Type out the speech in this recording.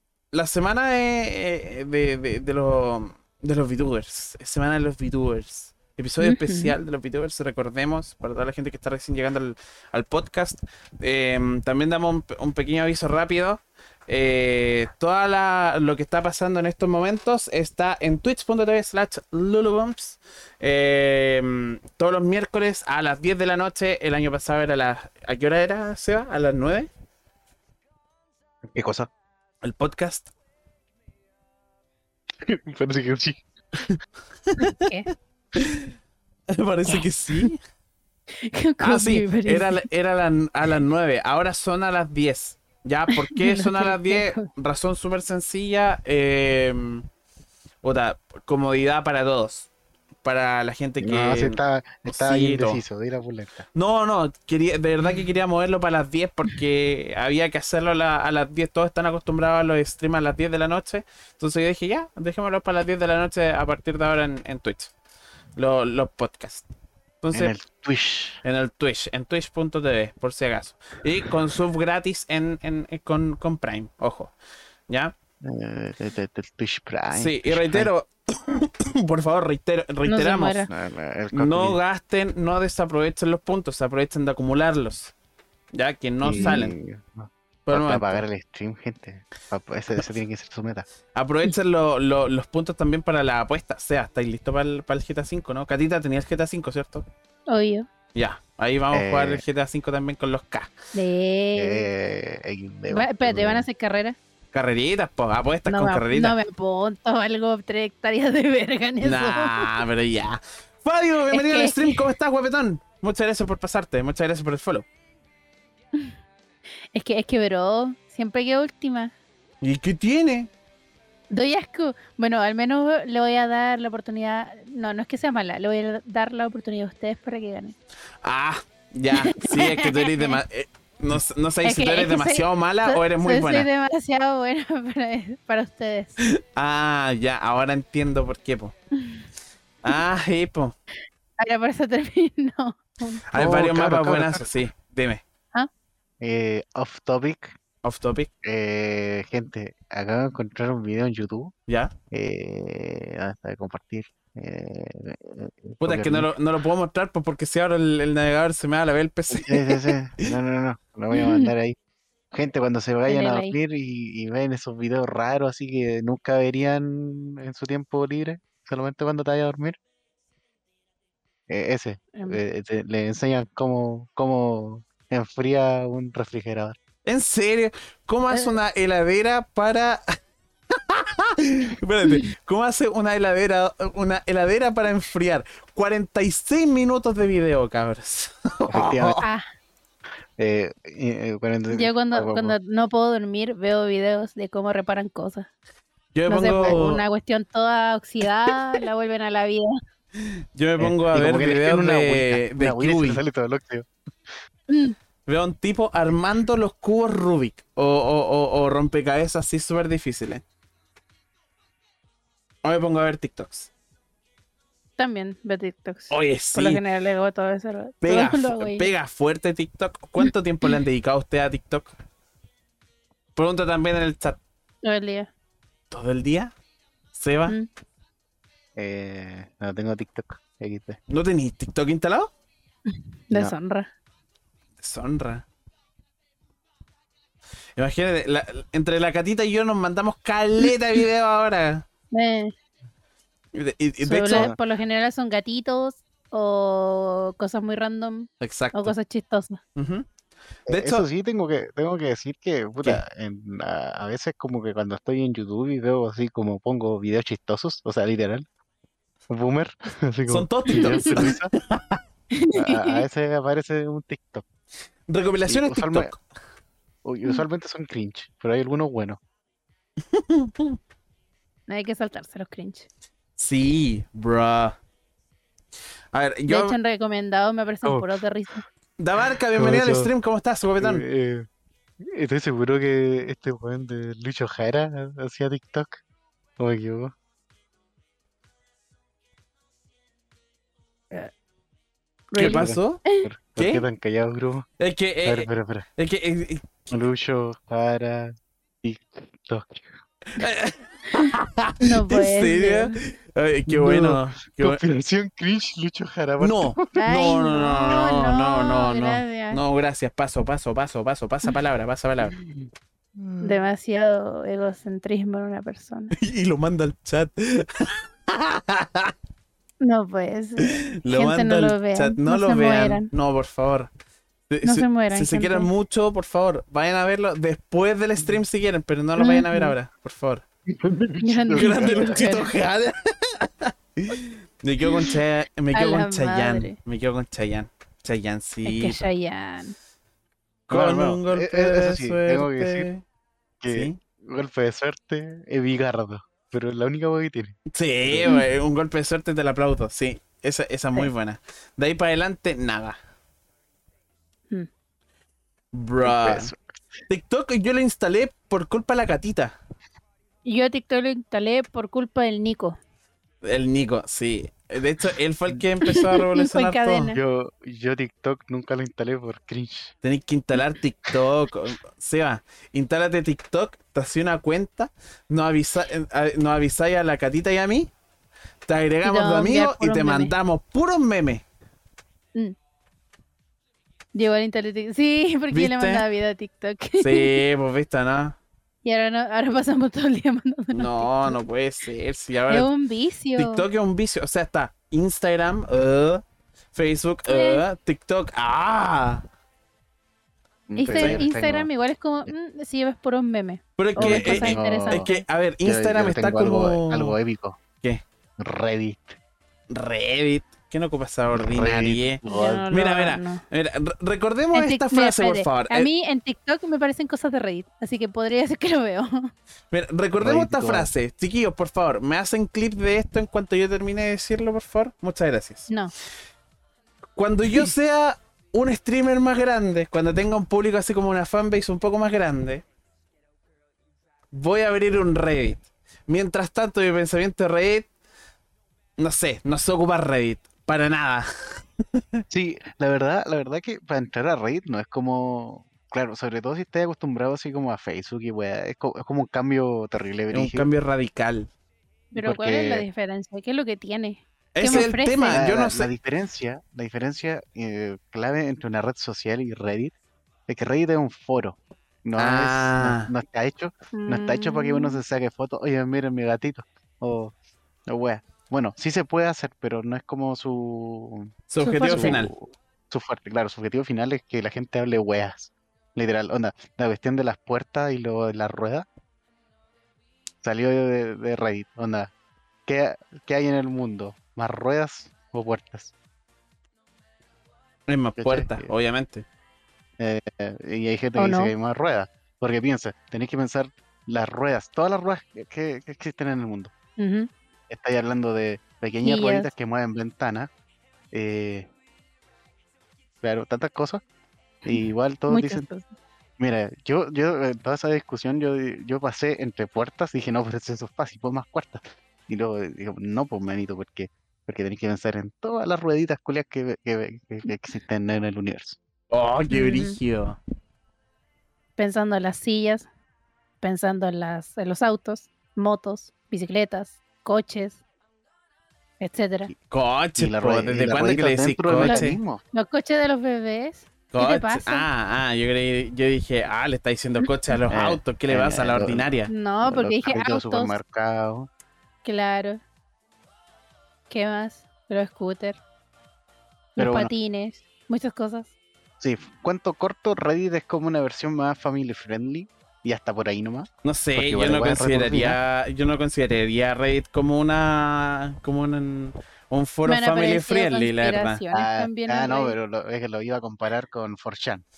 La semana de, eh, de, de, de los, de los VTubers. Semana de los VTubers. Episodio Ujú. especial de los VTubers. Recordemos, para toda la gente que está recién llegando al, al podcast. eh, también damos un, pe- un pequeño aviso rápido. Eh, toda la- lo que está pasando en estos momentos está en twitch.tv slash lulubumps. Eh, todos los miércoles a las 10 de la noche. El año pasado era a las... ¿A qué hora era, Seba? ¿A las 9? ¿Qué cosa? El podcast. Parece que sí. ¿Qué? Parece que sí. ¿Cómo Ah, sí, me parece? era, la- era la- a las 9, ahora son a las 10. ¿Ya? ¿Por qué No son a te las 10? creo. Razón súper sencilla. Eh, puta, comodidad para todos. Para la gente que... No, sí, estaba, estaba bien Osito. indeciso de ir a Pulenta. No, no, quería, de verdad que quería moverlo para las 10 porque había que hacerlo a, la- a las 10. Todos están acostumbrados a los streams a las 10 de la noche. Entonces yo dije, ya, dejémoslo para las 10 de la noche a partir de ahora en, en Twitch. Lo- los podcasts. Entonces, En el Twitch. en el Twitch, en twitch.tv, por si acaso. Y con sub gratis en, en- eh, con, con Prime, ojo. ¿Ya? Eh, de- de- del Twitch Prime. sí, y Twitch reitero, por favor, reitero, reiteramos. muera. Prime. No, no, el No copy. gasten, no desaprovechen los puntos, aprovechen de acumularlos. Ya que no Y- salen. no, Por el para momento. pagar el stream, gente. Pa- Esa, esa tiene que ser su meta. Aprovechen lo- lo- los puntos también para la apuesta. O sea, estáis listos para el, para el GTA V, ¿no? Catita, tenías GTA V, ¿cierto? Obvio. Ya, ahí vamos a jugar Eh. el GTA V también con los K. De... Eh, hay un dedo. Va- espérate, ¿van a hacer carrera? Carreritas, pues, apuestas No con me, ap- carreritas. no me apunto, algo tres hectáreas de verga en eso. Nah, pero ya. Fabio, bienvenido al que- stream. ¿Cómo estás, guapetón? Muchas gracias por pasarte. Muchas gracias por el follow. Es que, es que, bro, siempre quedo última. ¿Y qué tiene? Doy asco. Bueno, al menos le voy a dar la oportunidad. No, no es que sea mala, le voy a dar la oportunidad a ustedes para que ganen. Ah, ya. Sí, es que tú eres demasiado. no, s- no sé Es si que- tú eres es que soy- demasiado mala So- o eres muy soy- buena. Soy demasiado buena para, para ustedes. Ah, ya. Ahora entiendo por qué, po. Ah, sí, po. Ahora por eso termino. Hay Oh, varios claro, mapas claro, buenas, claro. sí. Dime. Eh, off topic. Off topic, Eh, gente, acabo de encontrar un video en YouTube. ya. Eh, hasta de compartir. Eh, Puta, es que no lo, no lo puedo mostrar pues, porque si ahora el, el navegador se me va a la ver el PC. Sí, sí, sí. No, no, no. Lo voy a mandar ahí. Gente, cuando se vayan a Tenelo ahí. dormir y, y ven esos videos raros así que nunca verían en su tiempo libre, solamente cuando te vayas a dormir. eh, ese. Em, eh, te- le enseñan cómo, cómo enfría un refrigerador. ¿En serio? ¿Cómo hace una heladera para... Espérate, ¿cómo hace una heladera, una heladera para enfriar? 46 minutos de video, cabros. Efectivamente. Ah, Eh, y, eh, cuarenta y- yo ah, cuando, bueno, cuando no puedo dormir veo videos de cómo reparan cosas. Yo me No sé, pues, pongo, una cuestión toda oxidada, la vuelven a la vida. yo me eh, pongo a y como ver que le videos tiran una de, agüita, de una agüita y se le Kiwi. sale todo el óxido. Veo a un tipo armando los cubos Rubik o, o- o- o rompecabezas así súper difíciles. O me pongo a ver TikToks. También veo TikToks. Oye, Por lo sí, general le hago todo eso. todo pega, lo hago ahí. pega fuerte TikTok. ¿Cuánto tiempo le han dedicado a usted a TikTok? Pregunta también en el chat. todo el día. ¿Todo el día? Seba, Mm. Eh, no tengo TikTok. XD. ¿no tenéis TikTok instalado? No. Deshonra. Deshonra. Imagínate, la- entre la catita y yo nos mandamos caleta de video ahora. Eh, Y de- y- y de sobre hecho- la- por lo general son gatitos o cosas muy random exacto. o cosas chistosas. Ujú. Eh, De eso hecho, sí tengo que tengo que decir que puta, en- a, a veces como que cuando estoy en YouTube y veo así como pongo videos chistosos, o sea, literal, boomer, así como son todos videos TikToks. de risa, a, a veces aparece un TikTok. Recopilaciones Sí, usualmente- TikTok. U- y Usualmente son cringe, pero hay algunos buenos. No hay que saltarse los cringe. Sí, bruh. A ver, De yo. hecho, en recomendado me aparecen Oh. puros de risa. Dabarca, bienvenido al Eso. stream. ¿Cómo estás, guapetón? Eh, eh, estoy seguro que este weón de Lucho Jara hacía TikTok. ¿O me equivoco? ¿Qué Really? pasó? ¿Por ¿Qué? qué tan callado, Bruno? Es que, eh, espera, espera, espera. es que, eh, eh, Lucho, Jara, TikTok. No ¿En puede serio? ser. Ay, qué No. bueno. qué bu- Conspiración cringe, Lucho Jara. aparte. No, Ay, no, no, no, no, no, no, no. gracias. No, gracias. Paso, paso, paso, paso, pasa palabra, pasa palabra. Mm. Demasiado egocentrismo en una persona. Y lo manda al chat. No pues, puede ser. Lo manda Gente, no al lo vean, chat. No, no lo se vean. mueran. No, por favor. No si, se mueran. si se gente. quieren mucho, por favor, vayan a verlo después del stream si quieren, pero no lo vayan a ver Ujú. ahora, por favor. Grande Lucho Grande Jara. Luchito Jade. Me quedo con, Cha- me A quedo la con Chayanne. madre. Me quedo con Chayanne. Chayanne, sí. pues. Es que Chayanne. Con Bueno, bueno, un eh, golpe eh, eso de sí, suerte. tengo que decir Que Sí, golpe de suerte es Bigardo. Pero es la única hueá que tiene. Sí, Mm. güey, un golpe de suerte te la aplaudo. Sí, esa, esa es muy buena. De ahí para adelante, nada. Mm. Bruh. Golpe de suerte. TikTok yo lo instalé por culpa de la catita. Y Yo a TikTok lo instalé por culpa del Nico. El Nico, sí. De hecho, él fue el que empezó a revolucionar todo. cadena. Yo, yo TikTok nunca lo instalé por cringe. Tenés que instalar TikTok. Seba, instálate TikTok, te haces una cuenta, nos, avisa, eh, a- nos avisáis a la catita y a mí, te agregamos vamos de a enviar amigos y puros te memes. mandamos puros memes. Llegó al internet. Sí, porque yo ¿Viste? le mandaba video a TikTok. Sí, pues viste, ¿no? Y ahora, no, ahora pasamos todo el día mandando. No, no puede ser. Si Es ahora un vicio. TikTok es un vicio. O sea, está Instagram, eh, Facebook, eh, TikTok. ¡Ah! Pero yo Insta- tengo- Este Instagram igual es como, mm, si llevas puros memes. Pero es O Yo que, ves cosas eh, tengo- interesantes. es que, a ver, yo- yo Instagram está tengo algo- como Algo épico. ¿Qué? Reddit. Reddit. ¿Qué no ocupa esa ordinaria? Reddit. Yo no lo- Mira, mira, no. Mira, re- recordemos En esta Tik- mira, frase, por espérate, favor. A Eh, mí en TikTok me parecen cosas de Reddit, así que podría ser que lo veo. Eh, mira, recordemos esta Ridículo. frase. Chiquillos, por favor, ¿me hacen clip de esto en cuanto yo termine de decirlo, por favor? Muchas gracias. No, Cuando yo sea un streamer más grande, cuando tenga un público así como una fanbase un poco más grande, voy a abrir un Reddit. Mientras tanto, mi pensamiento de Reddit, no sé, no sé ocupar Reddit. Para nada. Sí, la verdad, la verdad que para entrar a Reddit no es como, claro, sobre todo si estás acostumbrado así como a Facebook y weá, es co- es como, un cambio terrible, Es un brígido. cambio radical. pero ¿cuál es la Porque- diferencia? ¿Qué es lo que tiene? Ese me es el ofrecen? tema. La, Yo la- no la sé. diferencia, la diferencia eh, clave entre una red social y Reddit es que Reddit es un foro, no es, no- Ah. Mm. no, está hecho, no está hecho para que Mm, uno se saque fotos, oye, miren mi gatito, o, o weá. Bueno, sí se puede hacer, pero no es como su, Su Su objetivo fuerza. final. Su fuerte, claro, su objetivo final es que la gente hable weas. Literal, onda, la cuestión de las puertas y lo de la rueda salió de, de Reddit, onda. ¿Qué, qué hay en el mundo? ¿Más ruedas o puertas? Es más ¿Cachai? puertas, obviamente. Eh, y hay gente ¿O que no? dice que hay más ruedas, porque piensa, tenéis que pensar las ruedas, todas las ruedas que, que- que existen en el mundo. Ujú. Estáis hablando de pequeñas Sillas. rueditas que mueven ventanas, eh, claro, tantas cosas. Y igual todos Mm. Muchas dicen, cosas. Mira, yo, yo en toda esa discusión yo, yo pasé entre puertas y dije, no, pues eso es fácil, pues más puertas. Y luego eh, digo, no, pues manito, porque, porque tenéis que pensar en todas las rueditas culias que, que- que- que existen en el universo. Oh, qué Ujú. brígido. Pensando en las sillas, pensando en, las, en los autos, motos, bicicletas, coches, etcétera. Coche, Y la po, rueda- y pues, ¿desde las cuándo que le rueditas decís dentro del coche? mecanismo. Los coches de los bebés, coche. te pasa? Ah, ah, yo creí, yo dije, ah, le está diciendo coche a los Eh, autos, ¿qué le eh, pasa a la lo- ordinaria? no, los porque dije carritos de autos, supermercado. claro. ¿Qué más? Los scooters, Pero los bueno. patines, muchas cosas. Sí, cuánto corto, Reddit es como una versión más family friendly y hasta por ahí nomás. No sé, Porque yo igual no igual es consideraría, yo no consideraría Reddit como una, como un, un foro Me han family aparecido friendly, la verdad. conspiraciones Ah, también ah, en no, Reddit. pero lo- es que lo iba a comparar con 4chan.